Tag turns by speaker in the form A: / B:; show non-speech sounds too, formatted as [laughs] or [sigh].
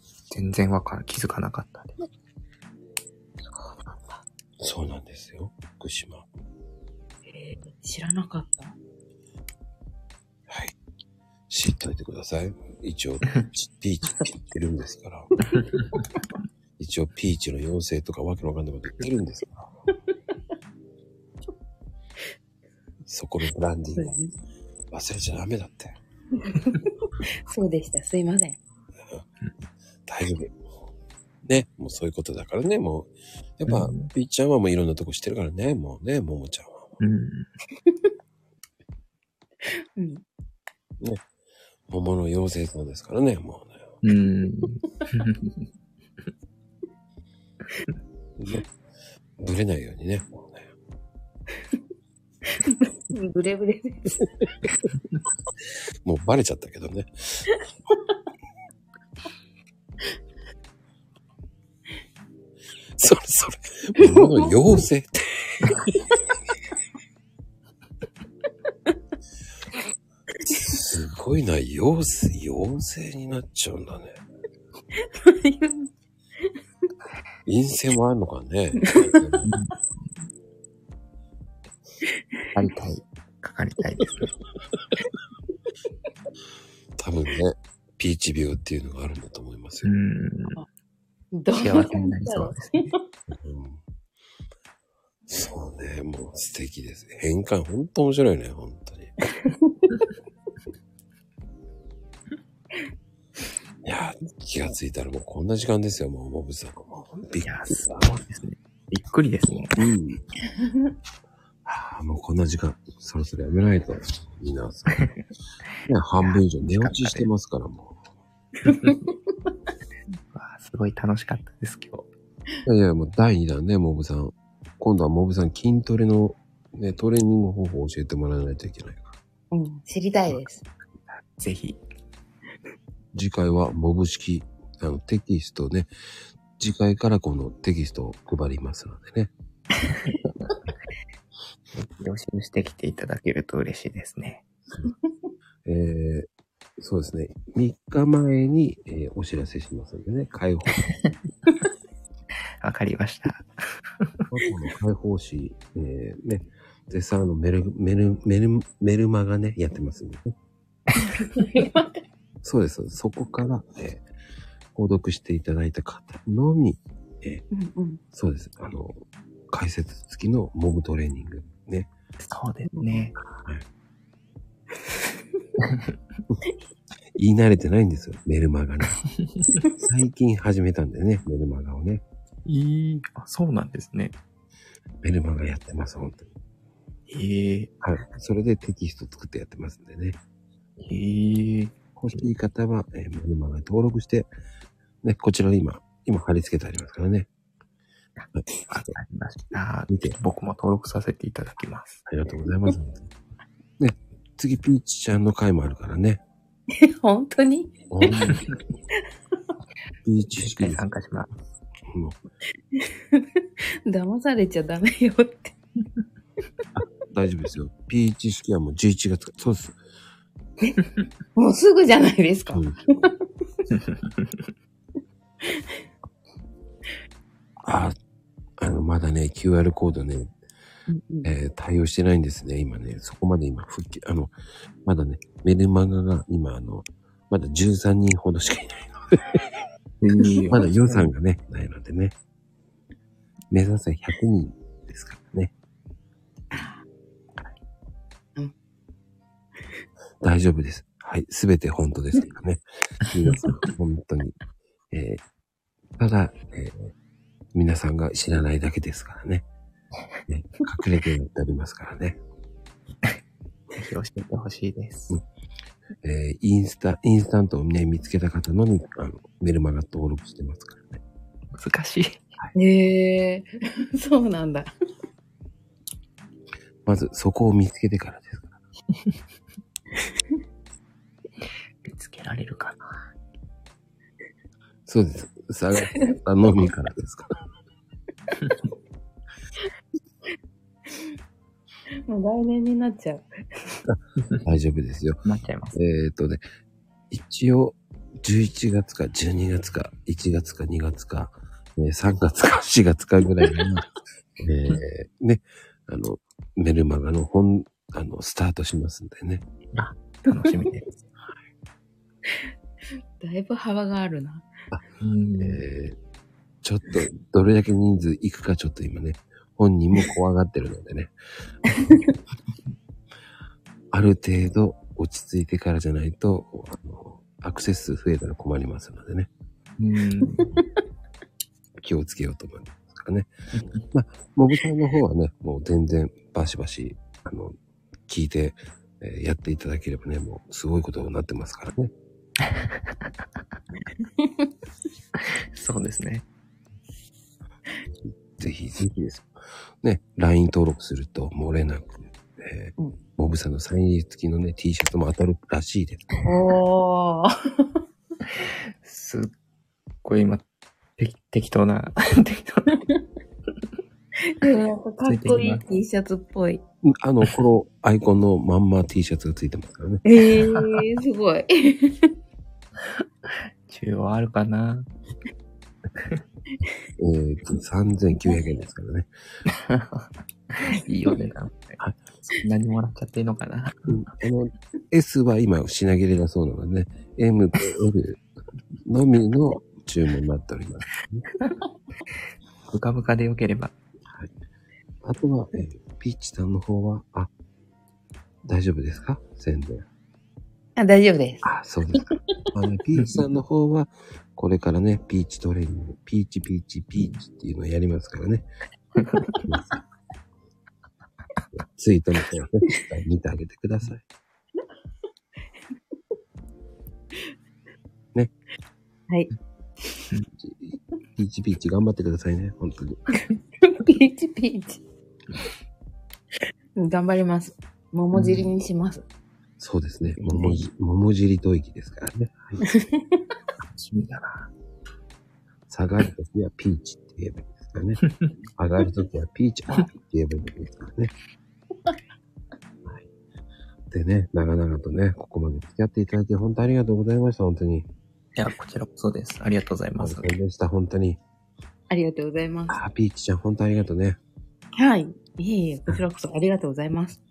A: 全然わからん、気づかなかったです。
B: そうなんですよ。福島。
C: へー知らなかった。
B: はい。知っといてください。一 [laughs] 応、ピーチって言ってるんです [laughs] から。一応、ピーチの妖精とかわけのわかんないこと言ってるんです [laughs] から。そこのブランディング忘れちゃダメだって。
C: そうでした。すいません。
B: 大丈夫。ね、もうそういうことだからね、もう。やっぱ、
A: うん
B: ピーちゃんはもういろんなとこ知ってるからね、もうね、ももちゃんは。
A: うん。
C: うん。
B: 桃の妖精さんですからね、もうね。
A: [laughs] うん。
B: ねぶれないようにね、もうね。
C: ブレブレです。
B: もうバレちゃったけどね。それそれ、もの妖精って。すごいな、妖精、妖精になっちゃうんだね。陰性もあるのかね。
A: か [laughs] かりたい。かかりたいですね。
B: 多分ね、ピーチ病っていうのがあるんだと思います
A: う
B: よ。
A: ん。
C: [laughs] どう
A: 幸せになりそうですね。
B: うんそうね、もう素敵です。変換、ほんと面白いね、ほん [laughs] とに。いや、気がついたらもうこんな時間ですよ、もう、モブさん。もうびっ
A: いや、
B: くり
A: す
B: だ。
A: ごいですね。びっくりです [laughs] ね。
B: うん。ああ、もうこんな時間、そろそろやめないと、皆さん。ね、 [laughs] 半分以上寝落ちしてますから、も
A: わあすごい楽しかったです、今日。
B: う。いやいや、もう第2弾ね、モブさん。今度はモブさん、筋トレの、ね、トレーニング方法を教えてもらわないといけない。
C: うん。知りたいです。
A: ぜひ。
B: 次回はモブ式、あの、テキストね。次回からこのテキストを配りますのでね。
A: 予習してきていただけると嬉しいですね。
B: えー、そうですね。3日前に、えーお知らせしますのでね。解放、 [laughs]
A: わかりました。
B: 過去の解放誌、えー、ね。絶賛あのメル、メル、メル、メルマがね、やってますんでね。そうです。そうですそこから、えー、購読していただいた方のみ、
C: うんうん。
B: そうです。あの、解説付きのモブトレーニング、ね。
A: そうですね。
B: 言い慣れてないんですよ、メルマガね。 [laughs] 最近始めたんでね、メルマガをね。
A: いい。あ、そうなんですね。
B: メルマガやってます、本当に。
A: へえ。
B: はい。それでテキスト作ってやってますんでね。
A: へえ。
B: 欲しい方は、えーメルマガ登録して、ね、こちらに今、今貼り付けてありますからね。はい
A: わかりました。
B: 見て、
A: 僕も登録させていただきます。
B: ありがとうございます。ね、次、ピーチちゃんの回もあるからね。
C: [laughs] 本当に
B: おーピーチ
A: 一
B: し
A: 回
B: か
A: 参加します。
B: もう
C: 騙されちゃダメよって。
B: 大丈夫ですよ。ピーチ式はもう11月から。そうです。
C: もうすぐじゃないですか
B: う。んあ、あの、まだね、QR コードね、
C: うんうん
B: えー対応してないんですね、今ね。そこまで今、復帰、あの、まだね、メルマガが今、あの、まだ13人ほどしかいない。まだ予算がね、ないのでね。目指せ100人ですからね。
C: うん
B: 大丈夫です。はい。すべて本当ですから
C: [laughs]
B: ね。皆さん、本当に。えーただ、えー皆さんが知らないだけですからね。ね隠れてやってありますからね。
A: ぜひ教えてほしいです。
B: えーインスタ、インスタントをね、見つけた方のみ、あの、メルマガ登録してますからね。
D: 難しい。
C: えー、そうなんだ。
B: まず、そこを見つけてからですから。
A: 見つけられるかな。
B: そうです。探したのみからですから。
C: もう来年になっちゃう。
B: 大丈夫ですよ。
A: なっちゃいます。
B: えーっとね、一応、11月か12月か1月か2月か、えー3月か4月かぐらいに、 [laughs] えーね、あの、メルマガの本、あの、スタートしますんでね。
A: 楽しみです。
C: だいぶ幅があるな。
A: うん
B: えーちょっと、どれだけ人数いくかちょっと今ね、本人も怖がってるのでね。 [laughs] ある程度落ち着いてからじゃないと、あのアクセス数増えたら困りますのでね。
A: うん。
B: 気をつけようと思いますからね。まあ、モブさんの方はね、もう全然バシバシ、あの、聞いて、えーやっていただければね、もうすごいことになってますからね。
A: [laughs] そうですね。
B: ぜひぜひです。ね、LINE 登録すると漏れなく、えー
C: うん
B: モブさんのサイン入り付きのね、T シャツも当たるらしいです。
C: おー。
A: すっごい今、て適当な、 [laughs] 適当な。
C: でもなんかかっこいい T シャツっぽい。
B: あの、このアイコンのまんま T シャツが付いてますからね。
C: えー、 [laughs] すごい。
A: 需要あるかな [laughs]
B: えーと、3900円ですからね。
A: いいお値段。何もらっちゃっていいのかな
B: あの、S は今品切れだそうなので、ね、M と L のみの注文になっております。
A: ムカムカでよければ。
B: あとは、えーピーチさんの方は、あ、大丈夫ですか宣伝。
C: あ大丈夫です。
B: あ、そうですか。あのピーチさんの方は、これからね、ピーチトレーニング、ピーチピーチピーチっていうのをやりますからね。 [laughs] ツイートの方はね、見てあげてください。ね。
C: はい。
B: ピーチピーチ頑張ってくださいね、本当に。
C: ピーチピーチ。頑張ります。桃尻にします。
B: そうですね。桃じ、桃尻吐息ですからね。はい、
A: 楽しみだな。
B: 下がるときはピーチって言えばいいですからね。
A: [laughs]
B: 上がるときはピーチって言えばいいですからね。はい、でね、長々とね、ここまで付き合っていただいて、本当ありがとうございました。本当に。
A: いや、こちらこそです。ありがとうございま
B: 満
A: す。
B: 点でした。本当に。
C: ありがとうございます。
B: あー、ピーチちゃん、本当ありがとうね。
C: はい。いえいえ、こちらこそありがとうございます。